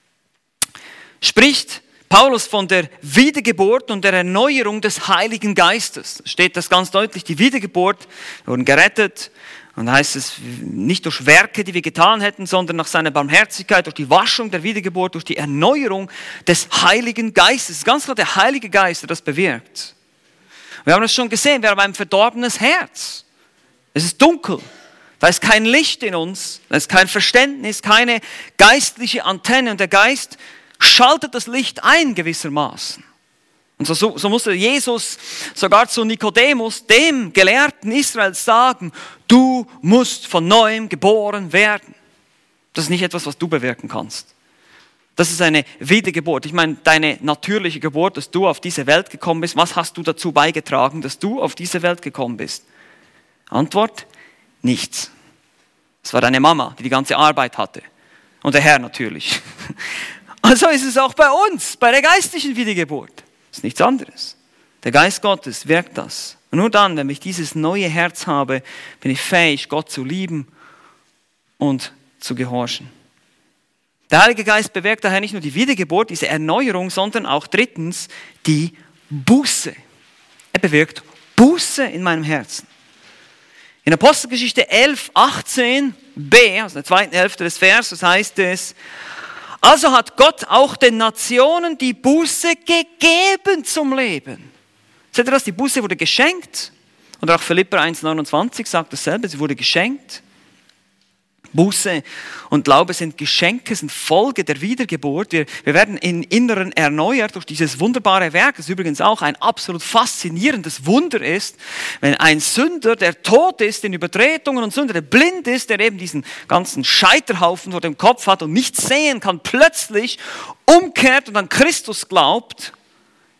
spricht Paulus von der Wiedergeburt und der Erneuerung des Heiligen Geistes. Steht das ganz deutlich, die Wiedergeburt, wir wurden gerettet. Und da heißt es, nicht durch Werke, die wir getan hätten, sondern nach seiner Barmherzigkeit, durch die Waschung der Wiedergeburt, durch die Erneuerung des Heiligen Geistes. Ganz klar der Heilige Geist, der das bewirkt. Wir haben es schon gesehen, wir haben ein verdorbenes Herz. Es ist dunkel. Da ist kein Licht in uns, da ist kein Verständnis, keine geistliche Antenne und der Geist schaltet das Licht ein gewissermaßen. Und so, so, musste Jesus sogar zu Nikodemus, dem Gelehrten Israels, sagen, du musst von neuem geboren werden. Das ist nicht etwas, was du bewirken kannst. Das ist eine Wiedergeburt. Ich meine, deine natürliche Geburt, dass du auf diese Welt gekommen bist, was hast du dazu beigetragen, dass du auf diese Welt gekommen bist? Antwort, Nichts. Es war deine Mama, die die ganze Arbeit hatte. Und der Herr natürlich. Also ist es auch bei uns, bei der geistlichen Wiedergeburt. Das ist nichts anderes. Der Geist Gottes wirkt das. Und nur dann, wenn ich dieses neue Herz habe, bin ich fähig, Gott zu lieben und zu gehorchen. Der Heilige Geist bewirkt daher nicht nur die Wiedergeburt, diese Erneuerung, sondern auch drittens die Buße. Er bewirkt Buße in meinem Herzen. In Apostelgeschichte 11, 18b, also der zweiten Hälfte des Verses heißt es, also hat Gott auch den Nationen die Buße gegeben zum Leben. Seht ihr das? Die Buße wurde geschenkt Oder auch Philipper 1,29 sagt dasselbe, sie wurde geschenkt. Buße und Glaube sind Geschenke, sind Folge der Wiedergeburt. Wir, wir werden im Inneren erneuert durch dieses wunderbare Werk, das übrigens auch ein absolut faszinierendes Wunder ist. Wenn ein Sünder, der tot ist in Übertretungen und Sünder, der blind ist, der eben diesen ganzen Scheiterhaufen vor dem Kopf hat und nichts sehen kann, plötzlich umkehrt und an Christus glaubt